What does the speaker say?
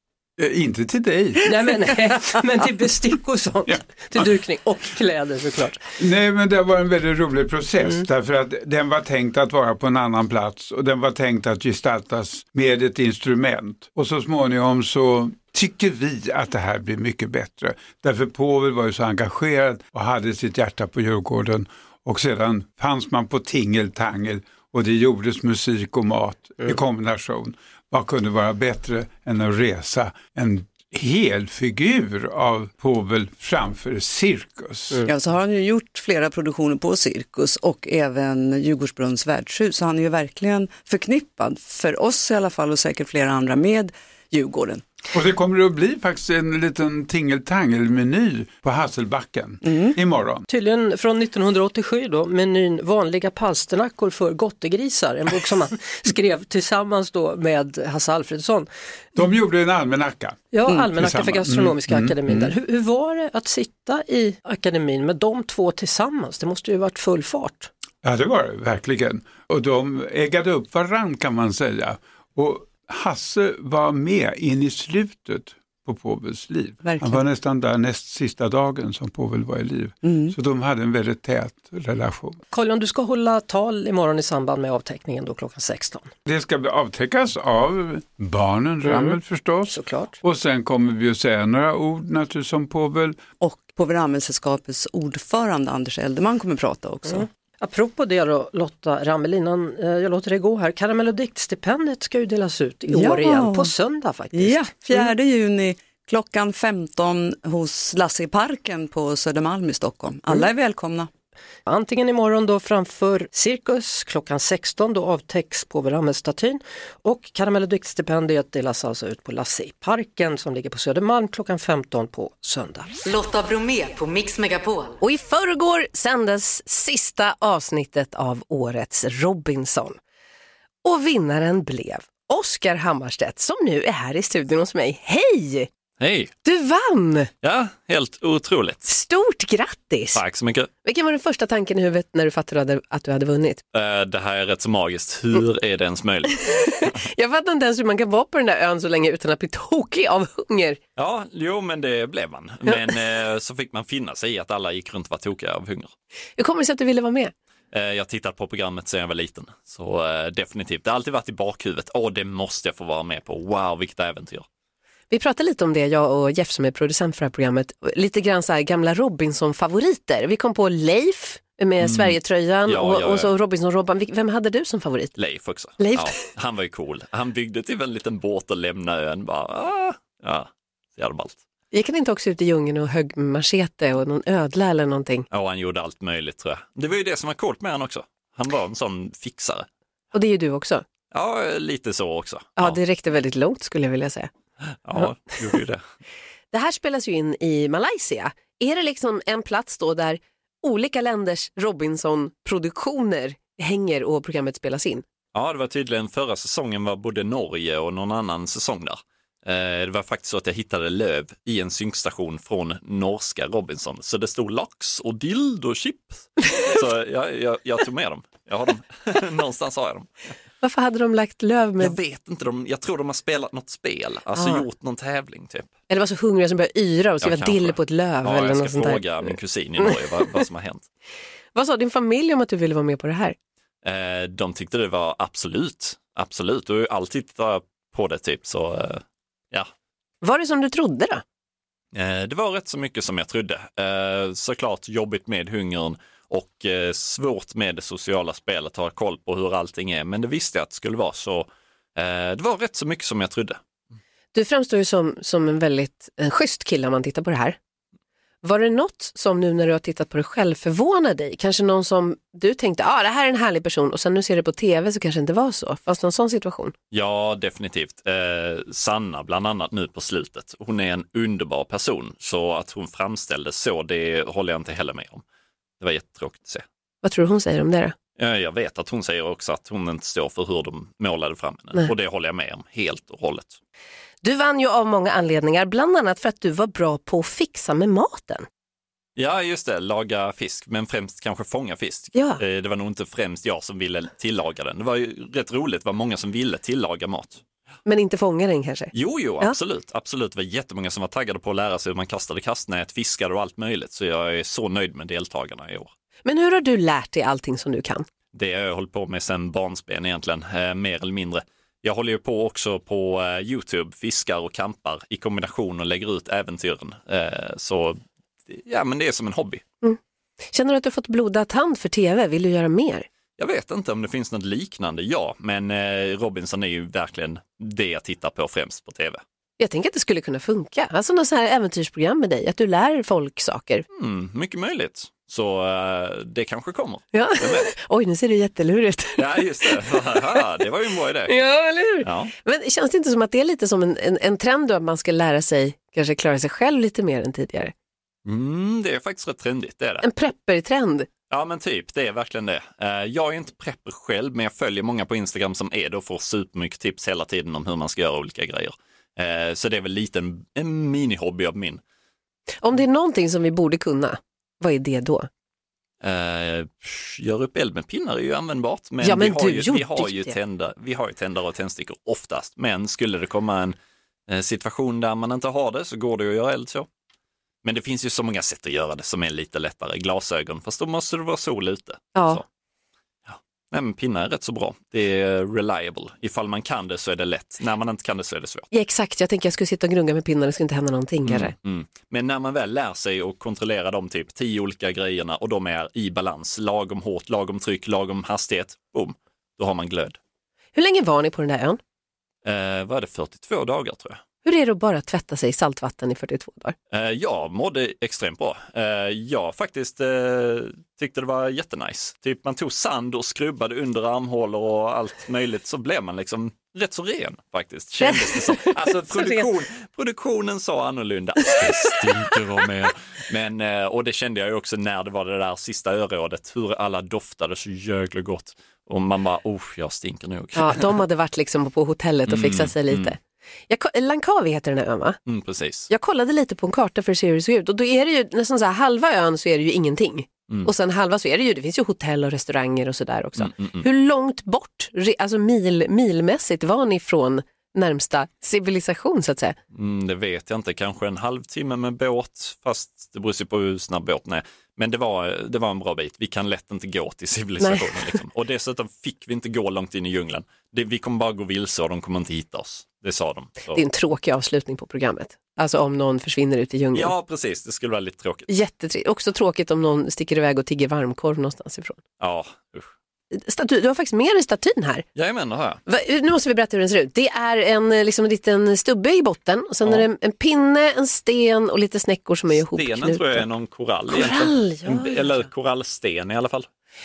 Eh, Inte till dig. Nej men, men till bestick och sånt, Ja. till dukning och kläder såklart. Nej, men det var en väldigt rolig process Mm. därför att den var tänkt att vara på en annan plats och den var tänkt att gestaltas med ett instrument. Och så småningom så tycker vi att det här blir mycket bättre. Därför Povel var ju så engagerad och hade sitt hjärta på Djurgården och sedan fanns man på tingeltangel och det gjordes musik och mat i kombination. Vad kunde vara bättre än att resa en hel figur av Povel framför cirkus? Ja, så har han ju gjort flera produktioner på Cirkus och även Djurgårdsbrunns värdshus. Så han är ju verkligen förknippad, för oss i alla fall och säkert flera andra, med Djurgården. Och det kommer att bli faktiskt en liten tingeltangelmeny på Hasselbacken imorgon. Tydligen från 1987 då, menyn vanliga palsternackor för gottegrisar, en bok som han skrev tillsammans då med Hasse Alfredsson. De gjorde en almanacka. Ja, Almanacka för gastronomiska Mm, akademin. Där. Hur, hur var det att sitta i akademin med de två tillsammans? Det måste ju varit full fart. Ja, det var det verkligen. Och de äggade upp varann kan man säga. Och Hasse var med in i slutet på Povels liv. Verkligen. Han var nästan där näst sista dagen som Povel var i liv. Så de hade en väldigt tät relation. Carl, du ska hålla tal imorgon i samband med avteckningen då klockan 16. Det ska avtäckas av barnen, Ramel förstås. Såklart. Och sen kommer vi att säga några ord naturligtvis om Povel. Och på Rammelsällskapets ordförande Anders Eldeman kommer prata också. Mm. Apropå det då Lotta Ramel, innan eh, jag låter det gå här, Karamell och diktstipendiet ska ju delas ut i Ja. år igen, på söndag faktiskt. Ja, 4 juni klockan 15 hos Lasse i parken på Södermalm i Stockholm. Alla är välkomna. Antingen imorgon då framför Cirkus klockan 16 då avtäcks på Ramel-statyn och Karamell och diktstipendiet delas alltså ut på Lasse i parken som ligger på Södermalm klockan 15 på söndag. Lotta Bromé på Mix Megapol. Och i förrgår sändes sista avsnittet av årets Robinson. Och vinnaren blev Oskar Hammarstedt som nu är här i studion hos mig. Hej! Hej! Du vann! Ja, helt otroligt. Stort grattis! Tack så mycket. Vilken var den första tanken i huvudet när du fattade att du hade vunnit? Eh, Det här är rätt så magiskt. Hur är det ens möjligt? Jag fattar inte ens hur man kan vara på den där ön så länge utan att bli tokig av hunger. Ja, jo, men det blev man. Men eh, så fick man finna sig i att alla gick runt och var tokiga av hunger. Hur kommer det sig att du ville vara med? Eh, Jag har tittat på programmet sedan jag var liten, så eh, definitivt. Det har alltid varit i bakhuvudet. Åh, det måste jag få vara med på. Wow, vilket äventyr. Vi pratade lite om det, jag och Jeff som är producent för det här programmet. Lite grann så här gamla Robinson-favoriter. Vi kom på Leif med Sverigetröjan Mm. Ja, och, ja, ja. och så Robinson-Robban. Vem hade du som favorit? Leif också. Leif. Ja, han var ju cool. Han byggde till en liten båt och lämnade ön. Bara, ah, ja, så jävla ballt. Gick han inte också ut i djungeln och högg machete och någon ödla eller någonting? Ja, han gjorde allt möjligt tror jag. Det var ju det som var coolt med han också. Han var en sån fixare. Och det är ju du också. Ja, lite så också. Ja, det räckte väldigt långt skulle jag vilja säga. Ja, gjorde ju det. Det här spelas ju in i Malaysia. Är det liksom en plats då där olika länders Robinson-produktioner hänger och programmet spelas in? Ja, det var tydligen förra säsongen var både Norge och någon annan säsong där. Eh, Det var faktiskt så att jag hittade löv i en synkstation från norska Robinson. Så det stod lax och dildo-chips. Så jag, jag, jag tog med dem. Jag har dem. Någonstans har jag dem. Varför hade de lagt löv med... Jag vet inte, de, jag tror de har spelat något spel, alltså Ah. gjort någon tävling typ. Eller var så hungriga som började yra och skriva kanske. dill på ett löv Ja, eller jag något ska sånt fråga där. min kusin i Norge vad, vad som har hänt. Vad sa din familj om att du ville vara med på det här? Eh, de tyckte det var absolut, absolut. Och alltid tittar på det typ så, eh, ja. Var det som du trodde då? Eh, det var rätt så mycket som jag trodde. Eh, såklart jobbigt med hungern och eh, svårt med det sociala spelet, ha koll på hur allting är. Men det visste jag att det skulle vara så eh, det var rätt så mycket som jag trodde. Du framstår ju som, som en väldigt en schysst kille om man tittar på det här. Var det något som nu när du har tittat på det själv förvånar dig? Kanske någon som du tänkte, ah, det här är en härlig person och sen nu ser du på tv så kanske det inte var så. Fanns det någon sån situation? Ja, definitivt. Eh, Sanna bland annat nu på slutet. Hon är en underbar person, så att hon framställdes så, det håller jag inte heller med om. Det var jättetråkigt att se. Vad tror du hon säger om det då? Jag vet att hon säger också att hon inte står för hur de målade fram henne Nej. och det håller jag med om helt och hållet. Du vann ju av många anledningar, bland annat för att du var bra på att fixa med maten. Ja, just det, laga fisk, men främst kanske fånga fisk. Ja. Eh, Det var nog inte främst jag som ville tillaga den. Det var ju rätt roligt, det var många som ville tillaga mat. Men inte fånga den kanske? Jo, jo, Ja. absolut, absolut. Det var jättemånga som var taggade på att lära sig hur man kastade kastnät, fiskade och allt möjligt. Så jag är så nöjd med deltagarna i år. Men hur har du lärt dig allting som du kan? Det har jag hållit på med sedan barnsben egentligen, eh, mer eller mindre. Jag håller ju på också på eh, Youtube, fiskar och kampar i kombination och lägger ut äventyren. Eh, så ja, men det är som en hobby. Känner du att du fått blodad tand för tv? Vill du göra mer? Jag vet inte om det finns något liknande, ja, men eh, Robinson är ju verkligen det jag tittar på främst på tv. Jag tänker att det skulle kunna funka. Alltså något så här äventyrsprogram med dig, att du lär folk saker. Mm, mycket möjligt. Så eh, det kanske kommer. Ja. Oj, nu ser du jättelurigt. Ja, just det. Det var ju en bra idé. Ja, eller hur? Ja. Men känns det inte som att det är lite som en, en, en trend då, att man ska lära sig, kanske klara sig själv lite mer än tidigare? Mm, det är faktiskt rätt trendigt, det är det. En prepper-trend. Ja men typ, det är verkligen det. Eh, Jag är inte prepper själv, men jag följer många på Instagram som är det och får supermycket tips hela tiden om hur man ska göra olika grejer. Eh, Så det är väl lite en, en mini-hobby av min. Om det är någonting som vi borde kunna, vad är det då? Eh, Gör upp eld med pinnar är ju användbart, men, Ja, men vi, har ju, vi, har ju det. tändare, vi har ju tändare och tändstickor oftast. Men skulle det komma en situation där man inte har det så går det att göra eld så. Men det finns ju så många sätt att göra det som är lite lättare. Glasögon, fast då måste det vara sol ute. Ja. Så. Ja. Nej, men pinnar är rätt så bra. Det är reliable. Ifall man kan det så är det lätt. När man inte kan det så är det svårt. Ja, exakt, jag tänker jag skulle sitta och gnugga med pinnar, det skulle inte hända någonting kanske. Mm. Men när man väl lär sig att kontrollera de typ tio olika grejerna och de är i balans, lagom hårt, lagom tryck, lagom hastighet, boom, då har man glöd. Hur länge var ni på den där ön? Eh, vad är det, 42 dagar tror jag. Hur är det att bara tvätta sig i saltvatten i 42 dagar? Eh, jag mådde extremt bra. Eh, jag faktiskt eh, tyckte det var jättenice. Typ man tog sand och skrubbade under armhålor och allt möjligt så blev man liksom rätt så ren faktiskt. Kändes det som. Alltså produktion, produktionen sa annorlunda. Det stinker. Men, eh, och det kände jag ju också när det var det där sista örådet, hur alla doftade så jäkla gott. Och man bara, oh, jag stinker nog. Ja, de hade varit liksom på hotellet och fixat sig lite. Jag, Langkawi heter den här ön va? Mm, precis. Jag kollade lite på en karta för att se hur det ser ut och då är det ju nästan så här, halva ön så är det ju ingenting. Och sen halva så är det ju, det finns ju hotell och restauranger och sådär också. Hur långt bort, alltså mil, milmässigt var ni från närmsta civilisation så att säga? Mm, det vet jag inte, kanske en halvtimme med båt, fast det beror ju på hur snabb båten är. Men det var, det var en bra bit. Vi kan lätt inte gå till civilisationen. Liksom. Och dessutom fick vi inte gå långt in i djungeln. Det, vi kommer bara gå vilse och de kommer inte hitta oss. Det sa de. Så. Det är en tråkig avslutning på programmet. Alltså om någon försvinner ut i djungeln. Ja, precis. Det skulle vara lite tråkigt. Jättetrevligt. Också tråkigt om någon sticker iväg och tigger varmkorv någonstans ifrån. Ja, usch. Staty, du har faktiskt med dig statyn här. Jajamän, det har jag. Va, nu måste vi berätta hur den ser ut. Det är en eh, liksom, en liten stubbe i botten och sen Ja. är det en, en pinne, en sten och lite snäckor som är ihopknutna. Stenen tror jag är någon korall. Korall, ja, ja, Eller korallsten i alla fall.